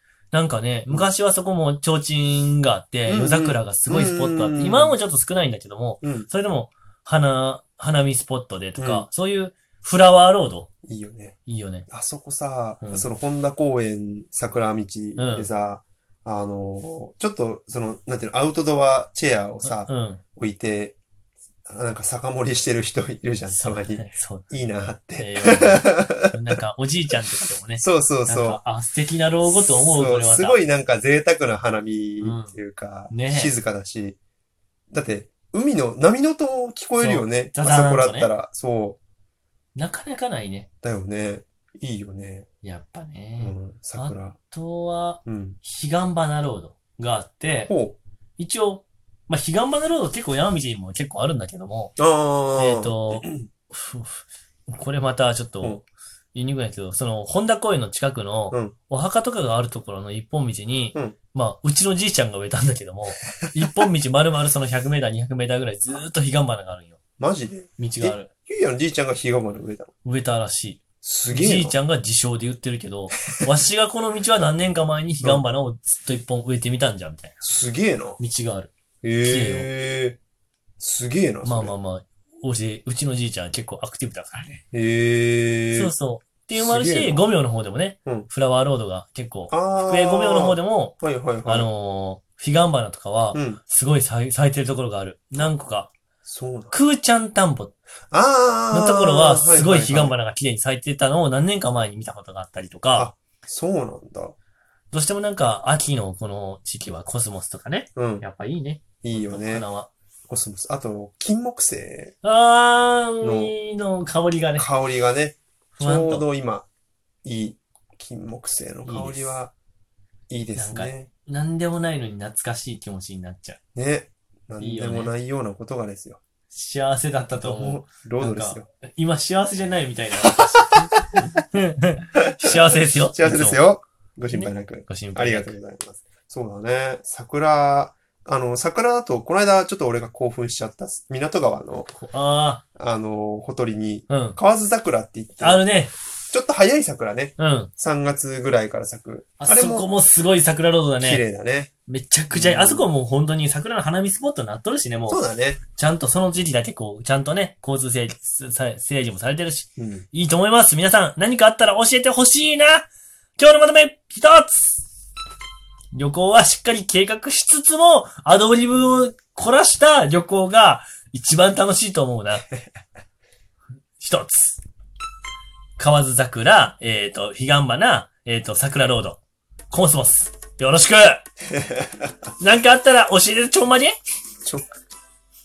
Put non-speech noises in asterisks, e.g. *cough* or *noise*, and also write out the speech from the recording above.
なんかね、昔はそこも提灯があって、うんうん夜桜がすごいスポットあっうんうんて、うん今はもうちょっと少ないんだけども、うん。それでも、花、花見スポットでとか、うんそういうフラワーロード、いいよね。いいよね。あそこさ、うんその本田公園桜道でさ、あの、ちょっと、その、なんていうの、アウトドアチェアをさ、うん。置いて、なんか酒盛りしてる人いるじゃん、たまに。そう。いいなって。えーなんか、おじいちゃんとかでもね、 *laughs* そうそうなんそう。か、あ、素敵な老後と思う、これまた。すごいなんか贅沢な花見っていうか、うんね静かだし、だって、海の波の音聞こえるよね。そうあザザーンそとこねだったら。そう。なかなかないね。だよね。いいよね。やっぱうね。あん。桜。とは、うん。彼岸花ロードがあって、ほ一応、まあ、彼岸花ロード結構山道にも結構あるんだけども、う。ああ。えっ、と、ふふこれまたちょっうんと、言いにくいんだけど、その、本田公園の近くうのん、お墓とかがあるところの一本道に、うんまあ、うちのじいちゃんが植えたんだけども、一本道丸々その100メーター、200メーターぐらいずーっと彼岸花があるんよ。マジで道がある。ゆうやのじいちゃんがヒガバナ植えたの。植えたらしい。すげえな。じいちゃんが自称で言ってるけ *laughs* ど、わしがこの道は何年か前に彼岸花をずっと一本植えてみたんじゃん、みたいすげえな。な。道がある。ええすげえな。まあまあ。あまあ、おし、うちのじいちゃん結構アクティブだからね。ええそうそう。っていうのもあるすげえし、な5秒の方でもねうん、フラワーロードが結構、ああ。福江5秒の方で。でも、はいはいはい。あ、のー、彼岸花とかはう、ん。すごい咲い咲いてるところがある。何個か。そうなの。クーちゃん田んぼああ。のところは、すごい彼岸はいはいはい花が綺麗に咲いてたのを何年か前に見たことがあったりとか、そうなんだ。どうしてもなんか、秋のこの時期はコスモスとかね、うん。やっぱいいね。いいよね。花は。コスモス。あと、金木犀。あー、海の香りがね、香りがね、ふちわっょうと。ど今、いい。金木犀の香りは、いいですね。何でもないのに懐かしい気持ちになっちゃう。ね。なんいいよでねもないようなことがですよ。幸せだったと思う。ロードですよ。今幸せじゃないみたいな。 *laughs* 幸せですよ。幸せです。よ。ご心配なく。ご心あ配りながとうく。ございます。そうだね。桜、あの、桜だと、この間ちょっと俺が興奮しちゃった、港川の、ああの、ほとりに、あ、うん。河津桜って言って、あるね。ちょっと早い桜ね。うん。 3月ぐらいから咲く。あれそこももすごい桜ロードだ綺ね。麗だね。めちゃくちゃいい、うんあそこもう本当に桜の花見スポットになっとるしね、も。そううだね。ちゃんとその時期だけこう、ちゃんとね、交通整理さ整理もされてるし、うん。いいと思います。皆さん、何かあったら教えてほしいな今日のまとめ、一つ旅行はしっかり計画しつつも、アドリブを凝らした旅行が一番楽しいと思うな。一つ。河津桜、えっ、と、彼岸花、えっ、と、桜ロード、コスモス。よろしく何かあったら教えてちょんまげちょ、